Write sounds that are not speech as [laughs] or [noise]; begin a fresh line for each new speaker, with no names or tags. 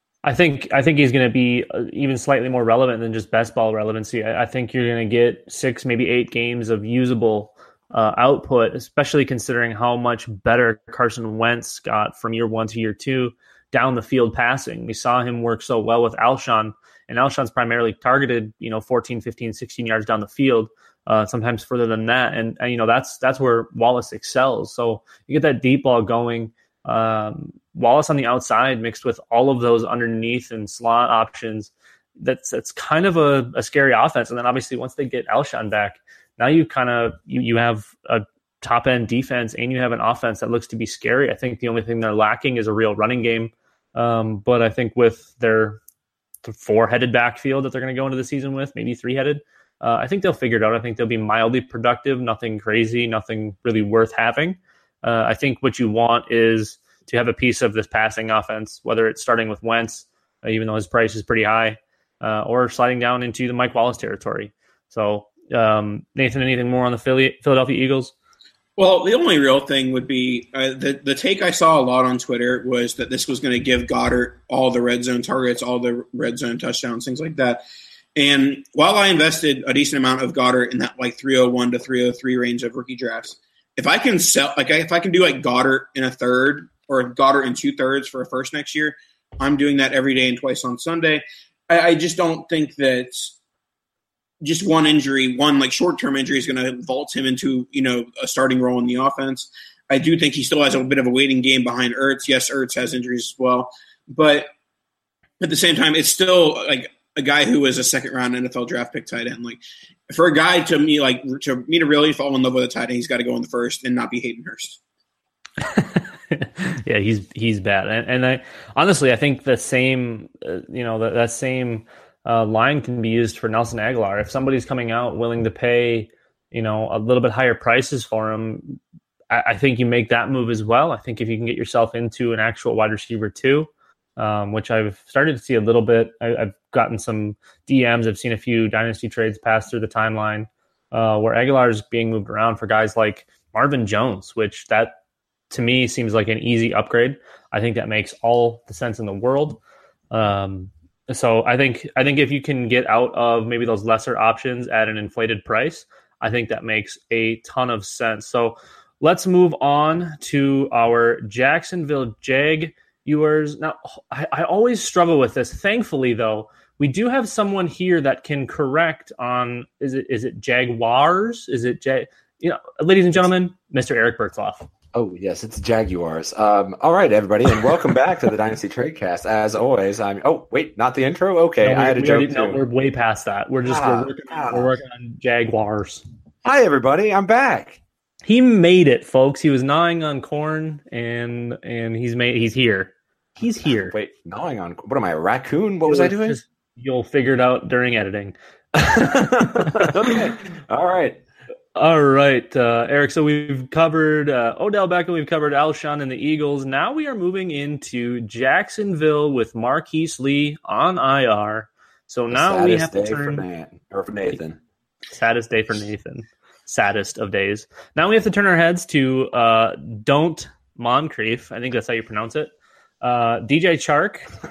I think I think he's going to be uh, even slightly more relevant than just best ball relevancy. I, I think you're going to get six, maybe eight games of usable uh, output, especially considering how much better Carson Wentz got from year one to year two down the field passing. We saw him work so well with Alshon, and Alshon's primarily targeted, you know, 14, 15, 16 yards down the field uh, sometimes further than that. And, and, you know that's that's where Wallace excels. So you get that deep ball going. Um, Wallace on the outside mixed with all of those underneath and slot options. That's that's kind of a, a scary offense. And then obviously once they get Alshon back, now you kind of you you have a top end defense and you have an offense that looks to be scary. I think the only thing they're lacking is a real running game. Um, but I think with their four headed backfield that they're going to go into the season with, maybe three headed, uh, I think they'll figure it out. I think they'll be mildly productive, nothing crazy, nothing really worth having. Uh, I think what you want is to have a piece of this passing offense, whether it's starting with Wentz, uh, even though his price is pretty high, uh, or sliding down into the Mike Wallace territory. So, um, Nathan, anything more on the Philly, Philadelphia Eagles?
Well, the only real thing would be uh, the the take I saw a lot on Twitter was that this was going to give Goedert all the red zone targets, all the red zone touchdowns, things like that. And while I invested a decent amount of Goedert in that like 301 to 303 range of rookie drafts, if I can sell, like if I can do like Goedert in a third or Goedert in two thirds for a first next year, I'm doing that every day and twice on Sunday. I, I just don't think that just one injury, one like short term injury, is going to vault him into you know a starting role in the offense. I do think he still has a bit of a waiting game behind Ertz. Yes, Ertz has injuries as well, but at the same time, it's still like a guy who was a second round NFL draft pick tight end. Like for a guy to me, like to me to really fall in love with a tight end, he's got to go in the first and not be Hayden Hurst. [laughs]
yeah, he's he's bad, and, and I honestly I think the same uh, you know that that same uh, line can be used for Nelson Agholor. If somebody's coming out willing to pay you know a little bit higher prices for him, I, I think you make that move as well. I think if you can get yourself into an actual wide receiver too, um, which I've started to see a little bit. I, have gotten some DMs. I've seen a few dynasty trades pass through the timeline uh, where Agholor is being moved around for guys like Marvin Jones, which that to me seems like an easy upgrade. I think that makes all the sense in the world. Um, so I think I think if you can get out of maybe those lesser options at an inflated price, I think that makes a ton of sense. So let's move on to our Jacksonville Jag viewers. Now I, I always struggle with this. Thankfully, though, we do have someone here that can correct on is it is it Jaguars? Is it Jag? You know, ladies and gentlemen, Mr. Eric Bertzloff.
Oh yes, it's Jaguars. Um, all right, everybody, and welcome back to the Dynasty Tradecast. As always, I'm. Oh wait, not the intro. Okay,
no,
I had a joke already,
no, we're way past that. We're just ah, we're, working, ah. we're working on Jaguars.
Hi, everybody. I'm back.
He made it, folks. He was gnawing on corn, and and he's made. He's here. He's [laughs] here.
Wait, gnawing on what am I? A raccoon? What was, was I doing? Just,
you'll figure it out during editing. [laughs]
okay. All right.
All right, uh, Eric. So we've covered uh, Odell Beckham, we've covered Alshon and the Eagles. Now we are moving into Jacksonville with Marqise Lee on IR. So the now we have to turn
for, Nathan, or for Nathan.
Saddest day for Nathan. Saddest of days. Now we have to turn our heads to uh, Don't Moncrief. I think that's how you pronounce it. Uh, DJ Chark,